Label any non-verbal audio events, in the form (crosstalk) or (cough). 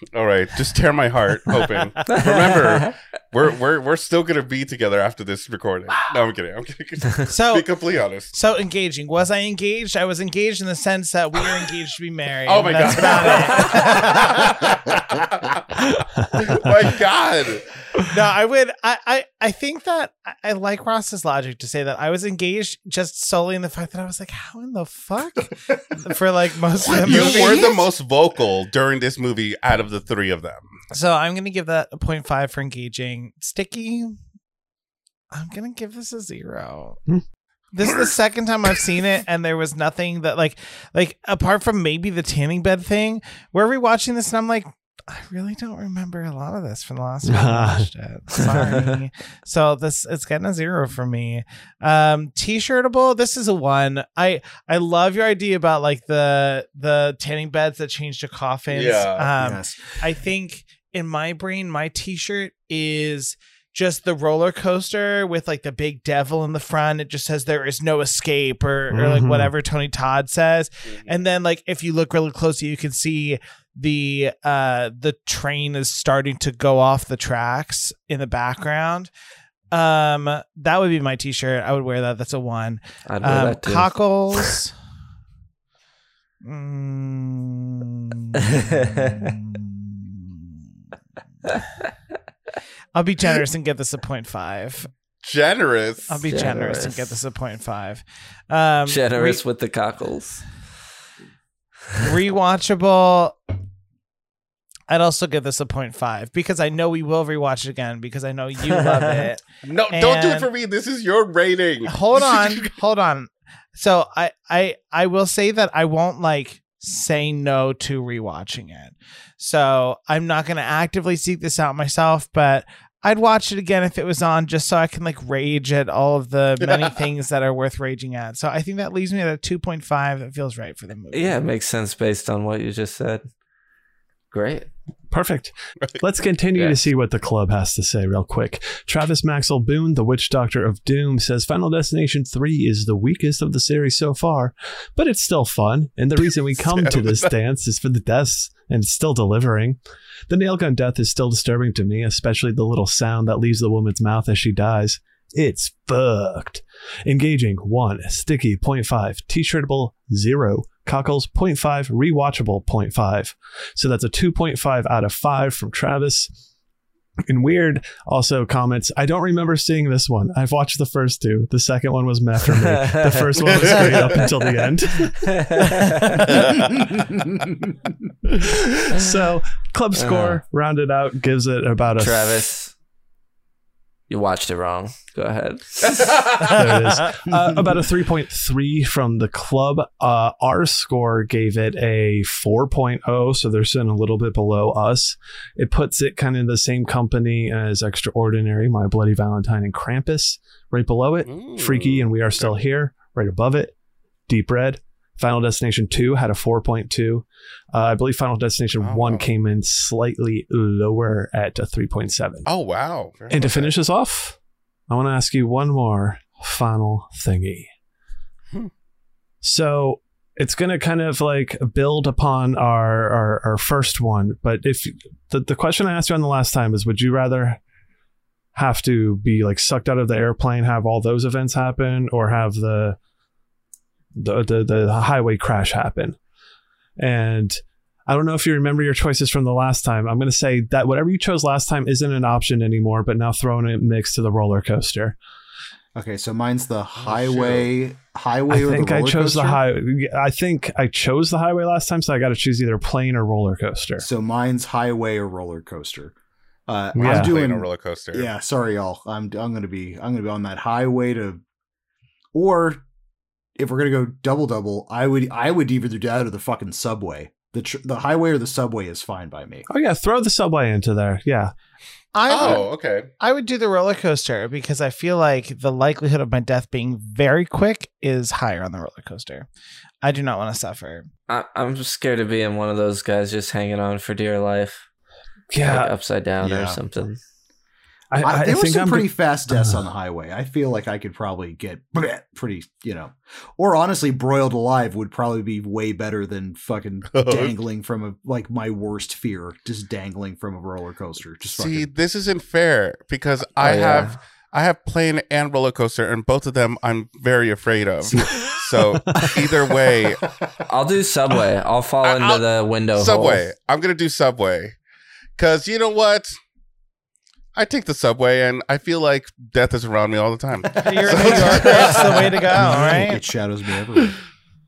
All right, just tear my heart open. Remember, we're we're we're still gonna be together after this recording. No, I'm kidding. (laughs) I'm kidding. (laughs) So be completely honest. so engaging. Was I engaged? I was engaged in the sense that we were engaged to be married. Oh my That's god! (laughs) (laughs) (laughs) my god! about- No, I would. I, I I think that I, I like Ross's logic to say that I was engaged just solely in the fact that I was like, how in the (laughs) fuck for like most of the You movie. were the most vocal during this movie out of the three of them. So I'm gonna give that a 0.5 for engaging. Sticky. I'm gonna give this a zero. Hmm. This is the second time I've seen it, and there was nothing that like like apart from maybe the tanning bed thing. We're rewatching this, and I'm like, I really don't remember a lot of this from the last time I watched it. Sorry. so this it's getting a zero for me. Um, t-shirtable. This is a one. I I love your idea about like the the tanning beds that change to coffins. Yeah. Um, yes. I think in my brain, my T-shirt is just the roller coaster with like the big devil in the front. It just says there is no escape or, or like Mhm. whatever Tony Todd says. And then like if you look really closely, you can see the uh the train is starting to go off the tracks in the background. Um, that would be my T-shirt. I would wear that. That's a one. I'd wear Um, that too. cockles. (laughs) Mm. I'll be generous and get this a point five. Generous. I'll be generous, and Generous. get this a point five. Um, Generous (laughs) with the cockles. re- rewatchable. I'd also give this a point five because I know we will rewatch it again because I know you love (laughs) it. no, don't do it and- for me. This is your rating. hold (laughs) on (laughs) hold on so i i i will say that i won't like say no to rewatching it so i'm not going to actively seek this out myself but i'd watch it again if it was on just so i can like rage at all of the many things that are worth raging at so i think that leaves me at a 2.5 that feels right for the movie Yeah, it makes sense based on what you just said. Great. Perfect. Let's continue to Yes. see what the club has to say real quick. Travis Maxwell Boone, the Witch Doctor of Doom, says Final Destination 3 is the weakest of the series so far, but it's still fun. And the reason we come to this dance is for the deaths, and it's still delivering. The nail gun death is still disturbing to me, especially the little sound that leaves the woman's mouth as she dies. It's fucked. Engaging 1, sticky 0.5, t shirtable 0, cockles 0.5, rewatchable 0.5. So that's a 2.5 out of 5 from Travis. And weird also comments, I don't remember seeing this one. I've watched the first two. The second one was meh for me. (laughs) (laughs) (laughs) The first one was great up until the end. (laughs) so club score rounded out gives it about a Travis, you watched it wrong. Go (laughs) ahead. there it is. Uh, about a 3.3 from the club. Uh, our score gave it a 4.0, so they're sitting a little bit below us. It puts it kind of in the same company as Extraordinary, My Bloody Valentine, and Krampus. Right below it, Freaky, and We Are Still Here. Right above it, Deep Red. Final Destination 2 had a 4.2. Uh, I believe Final Destination Wow. 1 came in slightly lower at a 3.7. Oh wow! Very And to okay. finish us off, I want to ask you one more final thingy. Hmm. So it's going to kind of like build upon our, our our first one, but if the the question I asked you on the last time is, would you rather have to be like sucked out of the airplane, have all those events happen, or have the the the, the highway crash happen? And I don't know if you remember your choices from the last time. I'm going to say that whatever you chose last time isn't an option anymore, but now throwing it mixed to the roller coaster. Okay, so mine's Oh, the highway. highway. I or think the I roller chose the coaster? high. I think I chose the highway last time, so I got to choose either plane or roller coaster. So mine's highway or roller coaster. Uh, Yeah. I'm doing Playing a roller coaster. Yeah, sorry y'all. I'm I'm gonna be I'm gonna be on that highway to, or if we're gonna go double double, I would I would either do that or the fucking subway. The tr- the highway or the subway is fine by me. Oh yeah, throw the subway into there. Yeah, I Oh, okay. I would do the roller coaster because I feel like the likelihood of my death being very quick is higher on the roller coaster. I do not want to suffer. I, I'm just scared of being one of those guys just hanging on for dear life, like yeah. upside down Yeah. or something. I, I, I there were think some I'm uh-huh. pretty pretty. fast deaths on the highway. I feel like I could probably get (laughs) pretty, you know, or honestly, broiled alive would probably be way better than (laughs) fucking dangling from a like my worst fear, just dangling from a roller coaster. Just See, fucking, this isn't fair because I Oh, yeah. have I have plane and roller coaster, and both of them I'm very (laughs) afraid of. so either way, I'll do (laughs) subway. I'll fall I- into the window. hole. subway. I'm gonna do subway because you know what? I take the subway, and I feel like death is around me all (laughs) the time. (laughs) You're in New York. That's the way to It go, right? shadows me everywhere.